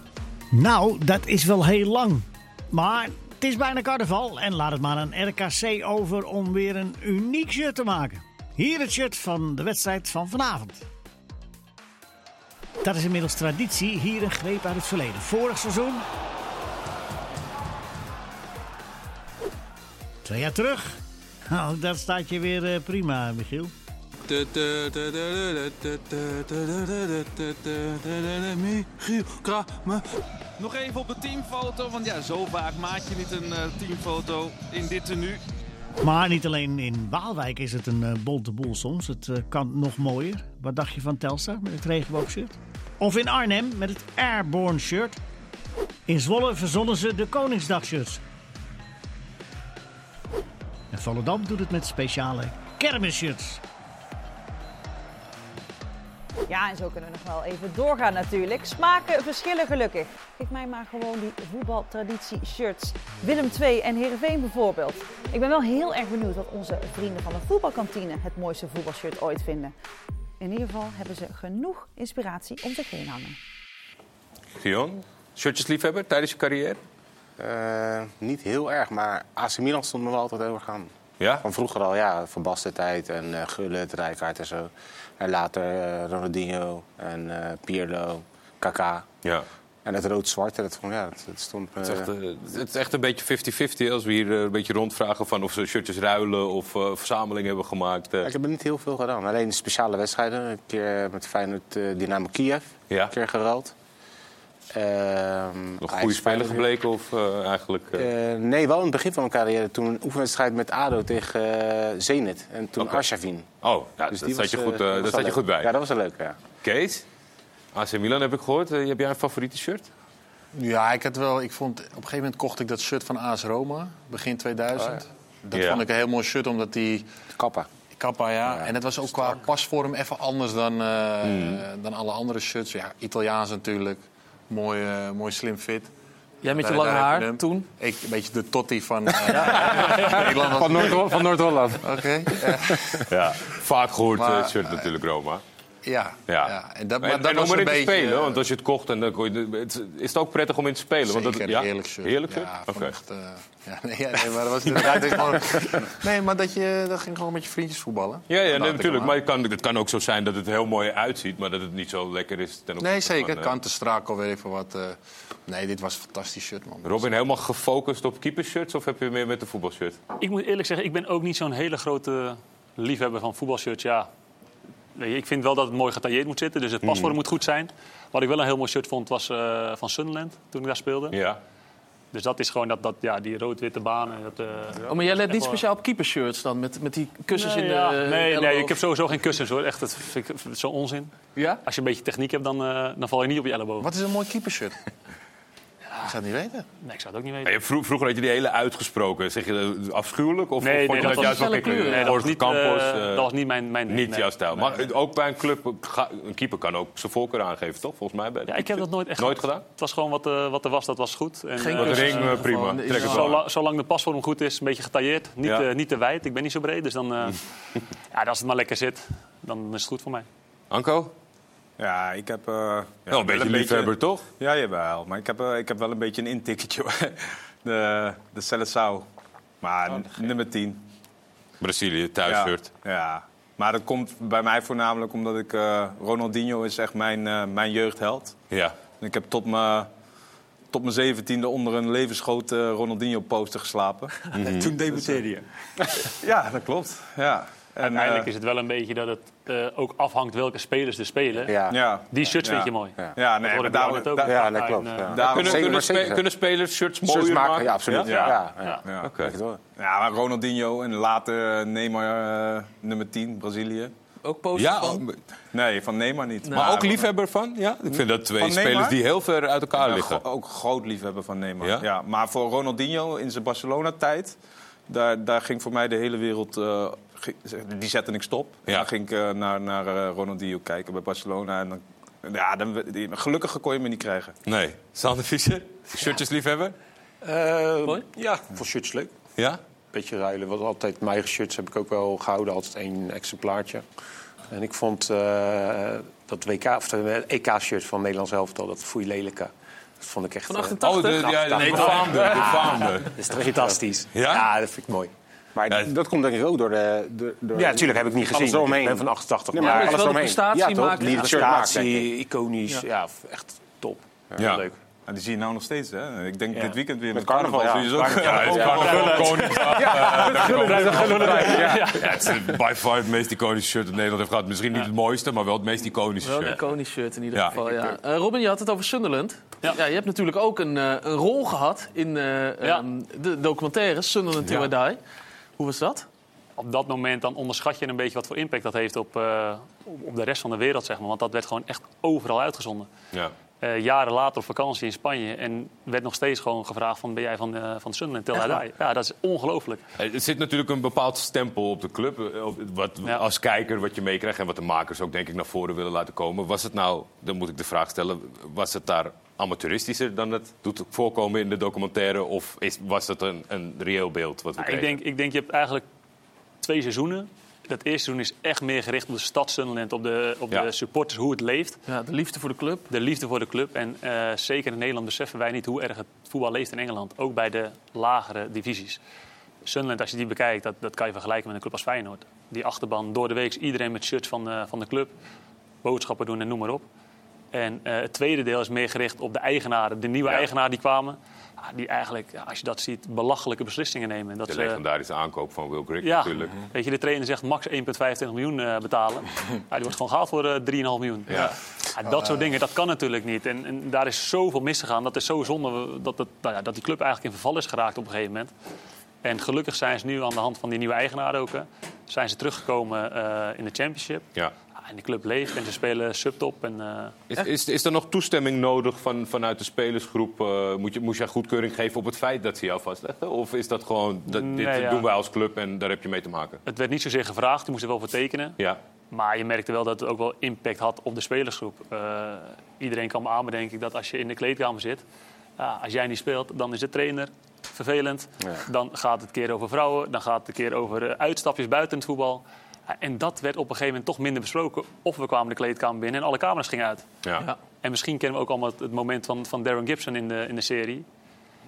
Nou, dat is wel heel lang. Maar het is bijna carnaval en laat het maar aan RKC over om weer een uniek shirt te maken. Hier het shirt van de wedstrijd van vanavond. Dat is inmiddels traditie, hier een greep uit het verleden. Vorig seizoen. Twee jaar terug. Nou, dat staat je weer eh, prima, Michiel. Michiel Kramer. Nog even op de teamfoto, want ja, zo vaak maak je niet een eh, teamfoto in dit tenue. Maar niet alleen in Waalwijk is het een eh, bonte boel soms. Het eh, kan nog mooier. Wat dacht je van Telstar met het regenboogshirt? Of in Arnhem met het Airborne shirt. In Zwolle verzonnen ze de Koningsdagshirts. En Volendam doet het met speciale kermisshirts. Ja, en zo kunnen we nog wel even doorgaan natuurlijk. Smaken verschillen gelukkig. Geef mij maar gewoon die voetbaltraditie shirts. Willem II en Heerenveen bijvoorbeeld. Ik ben wel heel erg benieuwd wat onze vrienden van de voetbalkantine het mooiste voetbalshirt ooit vinden. In ieder geval hebben ze genoeg inspiratie om zich heen hangen. Gion, shirtjesliefhebber tijdens je carrière? Eh, niet heel erg, maar AC Milan stond me wel altijd heel erg aan. Ja? Van vroeger al, ja, Van Basten tijd en eh Gullit, Rijkaard en zo. En later eh, Ronaldinho en eh Pirlo, Kaká. Ja. En het rood-zwart, dat, ja, dat, stond. Het is echt, eh, het is echt een beetje 50-50 als we hier een beetje rondvragen van of ze shirtjes ruilen of eh verzameling hebben gemaakt. Ik heb er niet heel veel gedaan. Alleen speciale wedstrijden. Een keer met Feyenoord Dynamo Kiev. Ja. Een keer geruild. Ehm, Nog goede speler gebleken of eh, eigenlijk... eh, Eh, nee, wel in het begin van mijn carrière. Toen een oefenwedstrijd met ADO tegen Zenit. En toen Oké. Arshavin. oh, ja, Dus dat was, je goed, eh, dat wel je goed bij. Ja, dat was wel leuk, ja. Kees, AC Milan heb ik gehoord. Eh, heb jij een favoriete shirt? Ja, ik had wel. Ik vond, op een gegeven moment kocht ik dat shirt van AS Roma, begin 2000. Dat Ja. vond ik een heel mooi shirt, omdat die. Kappa. Kappa, ja. En het was ook qua pasvorm even anders dan, eh, Hmm. dan alle andere shirts. Ja, Italiaans natuurlijk. Mooi, eh, mooi slim fit. Jij met je lange haar toen? Ik, een beetje de totti van eh, Nederland. Van Noord- van Noord-Holland. Oké. Ja, vaak gehoord Maar, eh, shirt natuurlijk, Roma. Ja, Ja. ja. En dat, Maar, maar dat en om was een erin te beetje... spelen, eh, want als je het kocht, en dan kon je, het- is het ook prettig om in te spelen? want dat, ja? heerlijk shirt. Heerlijk shirt? Ja, Oké. eh, ja, nee, ja, nee, maar dat was inderdaad echt gewoon... Nee, maar dat je dat ging gewoon met je vriendjes voetballen. Ja, ja Dat nee, natuurlijk. Maar het kan, het kan ook zo zijn dat het heel mooi uitziet, maar dat het niet zo lekker is. Ten Nee, zeker. van, eh, Kanten strak of weet ik veel wat. eh. nee, dit was een fantastisch shirt, man. Robin, helemaal gefocust op keepershirts of heb je meer met de voetbalshirt? Ik moet eerlijk zeggen, ik ben ook niet zo'n hele grote liefhebber van voetbalshirts. Ja, je, ik vind wel dat het mooi getailleerd moet zitten, dus het paswoord Mhm. moet goed zijn. Wat ik wel een heel mooi shirt vond, was eh, van Sunderland, toen ik daar speelde. Ja. Dus dat is gewoon dat, dat, ja, die rood-witte banen. Dat, eh, Oh, maar jij let niet wel- speciaal op keepershirts dan? Met, met die kussens nee, in de ja. nee, nee, ik heb sowieso geen kussens hoor. Echt, dat vind ik zo'n onzin. Ja? Als je een beetje techniek hebt, dan, eh, dan val je niet op je elleboog. Wat is een mooi keepershirt? Ik zou het niet weten. Nee, ik zou het ook niet weten. je vro- vroeger had je die hele uitgesproken. Zeg je afschuwelijk? Of, Nee, vond nee, je dat juist was wel niet kicken? Nee, dat was niet, Campos, eh, eh, dat was niet mijn, mijn Niet nee. jouw stijl. Maar ook bij een club, een keeper kan ook zijn voorkeur aangeven, toch? Volgens mij bij Ja, ik heb dat nooit echt Nooit gedaan? Het was gewoon wat, eh, wat er was, dat was goed. En, Geen ring, prima. Trek het zolang, de pasvorm goed is, een beetje getailleerd. Niet, Ja. niet te wijd, ik ben niet zo breed. Dus dan, eh, ja, als het maar lekker zit, dan is het goed voor mij. Anko? Ja, ik heb... eh, ja, Wel een beetje liefhebber, toch? Ja, jawel. Maar ik heb, eh, ik heb wel een beetje een intikketje. hoor. De, de Seleção. Maar n- nummer 10. Brazilië, thuisshirt. Ja, ja. Maar dat komt bij mij voornamelijk omdat ik... eh, Ronaldinho is echt mijn, eh, mijn jeugdheld. Ja. En ik heb tot mijn, tot mijn zeventiende onder een levensgrote Ronaldinho-poster geslapen. Toen debuteerde je. ja, dat klopt. Ja. En, Uiteindelijk eh, is het wel een beetje dat het eh, ook afhangt welke spelers er spelen. Ja. ja. Die shirts vind je mooi. Ja. Ja, nee, net ook. Ja, dat klopt. eh, Ja. Daarom- Kunnen, zeker, kunnen, spe- spelers shirts Shirts mooier maken, maken? ja, absoluut. Ja. Ja. Ja, maar Ronaldinho en later Neymar, nummer 10, Brazilië. Ook poster Ja, van? Nee, van Neymar niet. maar ook liefhebber van? Ja, ik vind dat twee spelers die heel ver uit elkaar Ja, liggen. ook groot liefhebber van Neymar. Ja? Ja? maar voor Ronaldinho in zijn Barcelona-tijd... Daar, daar ging voor mij de hele wereld... eh, die zette ik stop. Ja. Dan ging ik eh, naar, naar eh, Ronaldinho kijken bij Barcelona. En dan, ja, dan, die- gelukkig kon je me niet krijgen. Nee. Sander Fischer, shirtjes liefhebber? Eh, ja, ik vond shirts leuk. Ja? Beetje ruilen. Want altijd mijn eigen shirts heb ik ook wel gehouden. Altijd één exemplaartje. En ik vond eh, dat WK, of de EK-shirt van Nederlands elftal, dat foei lelijke. Dat vond ik echt... Van eh, 88? Oh, de, ja, de de befaamde. dat is toch fantastisch. Ja? dat vind ik mooi. Maar Ja. dat komt denk ik ook door de... door- door Ja, natuurlijk heb ik niet alles gezien. eromheen. Ik ben van 88. Nee, maar maar alles wel eromheen. prestatie ja, toch? Die. Prestatie, iconisch. Ja. echt top. Ja. Leuk. En die zie je nou nog steeds, hè? Ik denk Ja. dit weekend weer met, Met carnaval, carnaval. ja. ook. Ja, het Ja, Ja, het is by far het meest iconische shirt dat Nederland heeft gehad. Misschien niet het mooiste, maar wel het meest iconische Wel een shirt. iconisch shirt in ieder Ja. geval, ja. Eh, Robin, je had het over Sunderland. Ja. Ja. je hebt natuurlijk ook een, eh, een rol gehad in eh, Ja. ehm, de documentaire Sunderland Till Ja. I Die. Hoe was dat? Op dat moment dan onderschat je een beetje wat voor impact dat heeft op, eh, op de rest van de wereld. Zeg maar. Want dat werd gewoon echt overal uitgezonden. Ja. Eh, jaren later op vakantie in Spanje. En werd nog steeds gewoon gevraagd van ben jij van, eh van Sunderland Die? Ja, dat is ongelooflijk. Er zit natuurlijk een bepaald stempel op de club. op- Wat, Ja. Als kijker wat je meekrijgt en wat de makers ook denk ik naar voren willen laten komen. Was het nou, dan moet ik de vraag stellen, was het daar amateuristischer dan het doet voorkomen in de documentaire? Of is, was het een, een reëel beeld wat we Ja, ik, denk, ik denk je hebt eigenlijk twee seizoenen. Dat eerste seizoen is echt meer gericht op de stad Sunderland, op de, op Ja. de supporters, hoe het leeft. Ja, de liefde voor de club. De liefde voor de club. En eh, zeker in Nederland beseffen wij niet hoe erg het voetbal leeft in Engeland. Ook bij de lagere divisies. Sunderland, als je die bekijkt, dat, dat kan je vergelijken met een club als Feyenoord. Die achterban, door de week iedereen met shirts van, eh, van de club. Boodschappen doen en noem maar op. En eh, het tweede deel is meer gericht op de eigenaren. De nieuwe Ja. eigenaren die kwamen. ah, die eigenlijk, als je dat ziet, belachelijke beslissingen nemen. Dat De ze- legendarische aankoop van Will Grigg ja, natuurlijk. weet je, de trainer zegt max 1,25 miljoen eh, betalen. ja, die wordt gewoon gehaald voor eh 3,5 miljoen. Ja. Ja, dat soort dingen, dat kan natuurlijk niet. En, en daar is zoveel misgegaan. Dat is zo zonde dat, nou ja, dat die club eigenlijk in verval is geraakt op een gegeven moment. En gelukkig zijn ze nu aan de hand van die nieuwe eigenaren ook... eh, zijn ze teruggekomen eh, in de championship. Ja. En de club leeft en ze spelen subtop. En, eh, Is, is, is er nog toestemming nodig van, vanuit de spelersgroep? Eh, moet je, moest jij goedkeuring geven op het feit dat ze jou vastleggen? Of is dat gewoon, dat, dit ja. doen wij als club en daar heb je mee te maken? het werd niet zozeer gevraagd, die moesten er wel voor tekenen. Ja, Maar je merkte wel dat het ook wel impact had op de spelersgroep. Eh, iedereen kan me aan, denk ik, dat als je in de kleedkamer zit... als jij niet speelt, dan is de trainer vervelend. Dan gaat het een keer over vrouwen. Dan gaat het een keer over uitstapjes buiten het voetbal. Ja, en dat werd op een gegeven moment toch minder besproken. Of we kwamen de kleedkamer binnen en alle camera's gingen uit. Ja. Ja. En misschien kennen we ook allemaal het, het moment van, van Darren Gibson in de, in de serie.